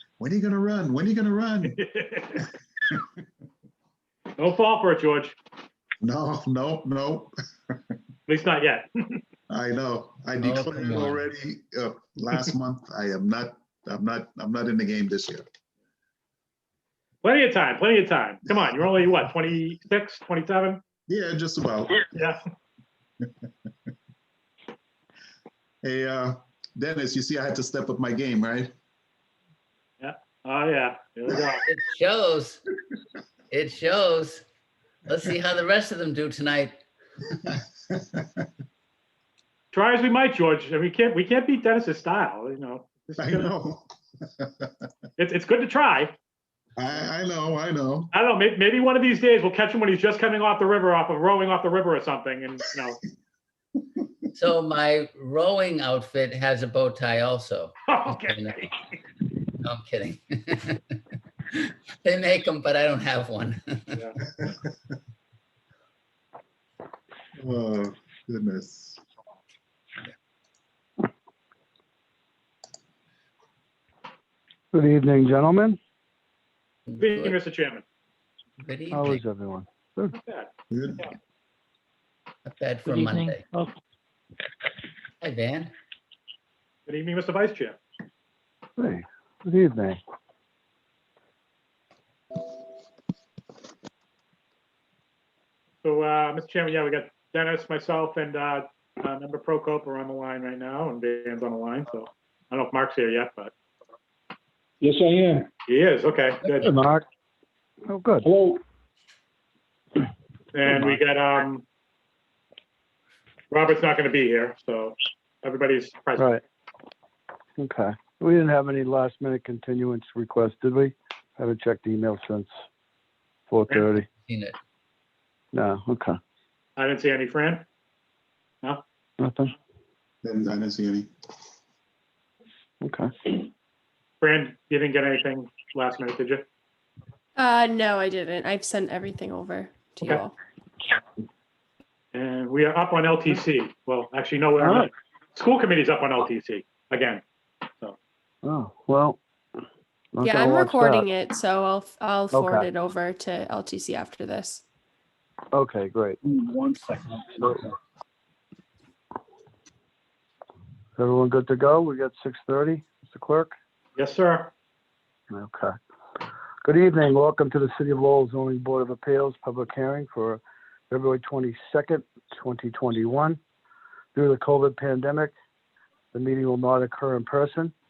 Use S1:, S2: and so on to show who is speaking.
S1: When are you gonna run? When are you gonna run?
S2: Don't fall for it, George. At
S1: No, no, no.
S2: least not yet.
S1: I know. I
S3: Oh,
S1: declared
S3: come on.
S1: already, uh, last month. I am not, I'm not, I'm not in the game this year.
S2: Plenty of time, plenty of time. Come on, you're only, what, 26, 27?
S1: Yeah, just about.
S2: Yeah.
S1: Hey, uh, Dennis, you see I had to step up my game, right?
S2: Oh, yeah. There we go.
S3: It shows. It shows. Let's see how the rest of them do tonight.
S2: Try as we might, George. and we can't, we can't beat Dennis's style, you know. This is
S1: I
S2: gonna-
S1: know.
S2: It's, it's good to try.
S1: I, I know, I know.
S2: I don't know, maybe, maybe one of these days we'll catch him when he's just coming off the river, off of rowing off the river or something and, you know.
S3: So my rowing outfit has a bow tie also.
S2: Okay.
S3: No, I'm kidding. They make them, but I don't have one.
S1: Oh, goodness.
S4: Good evening, gentlemen.
S2: Being
S3: Good
S2: Mr. Chairman.
S3: good
S4: How is
S3: evening.
S4: everyone?
S1: Good.
S3: Not bad for
S5: Good evening.
S3: Monday.
S5: Oh,
S3: Hi, Van.
S2: Good evening, Mr. Vice Chair.
S4: Hey, good evening.
S2: So, uh, Mr. Chairman, yeah, we got Dennis, myself, and uh, uh, Member Prokop are on the line right now, and Dan's on the line, so I don't know if Mark's here yet, but
S6: Yes, I am.
S2: he is, okay,
S4: Hey,
S2: good.
S4: Mark. Oh, good.
S6: Hello.
S2: And we got, um, Robert's not gonna be here, so everybody's present.
S4: Right. Okay. We didn't have any last minute continuance requests, did we? Haven't checked email since four thirty.
S3: Seen it.
S4: No, okay.
S2: I didn't see any Fran.
S4: Nothing.
S1: Didn't- I didn't see any.
S4: Okay.
S2: Fran, you didn't get anything last minute, did you?
S7: Uh, no, I didn't. I've sent everything over to you
S2: Okay.
S7: all.
S2: And we are up on LTC. Well, actually, no, we're
S4: All
S2: not.
S4: right.
S2: School committee's up on LTC again.
S4: Oh, well. not
S7: Yeah,
S4: gonna
S7: I'm
S4: watch
S7: recording it, so I'll I'll forward
S4: Okay.
S7: it over to LTC after this.
S4: that. Okay, great.
S6: One second.
S4: Everyone good to go? We got six thirty, Mr. Clerk?
S2: Yes, sir.
S4: Okay. Good evening. Welcome to the City of Lowell Zoning Board of Appeals Public Hearing for February 22nd, 2021. Due to the COVID pandemic, the meeting will not occur in person.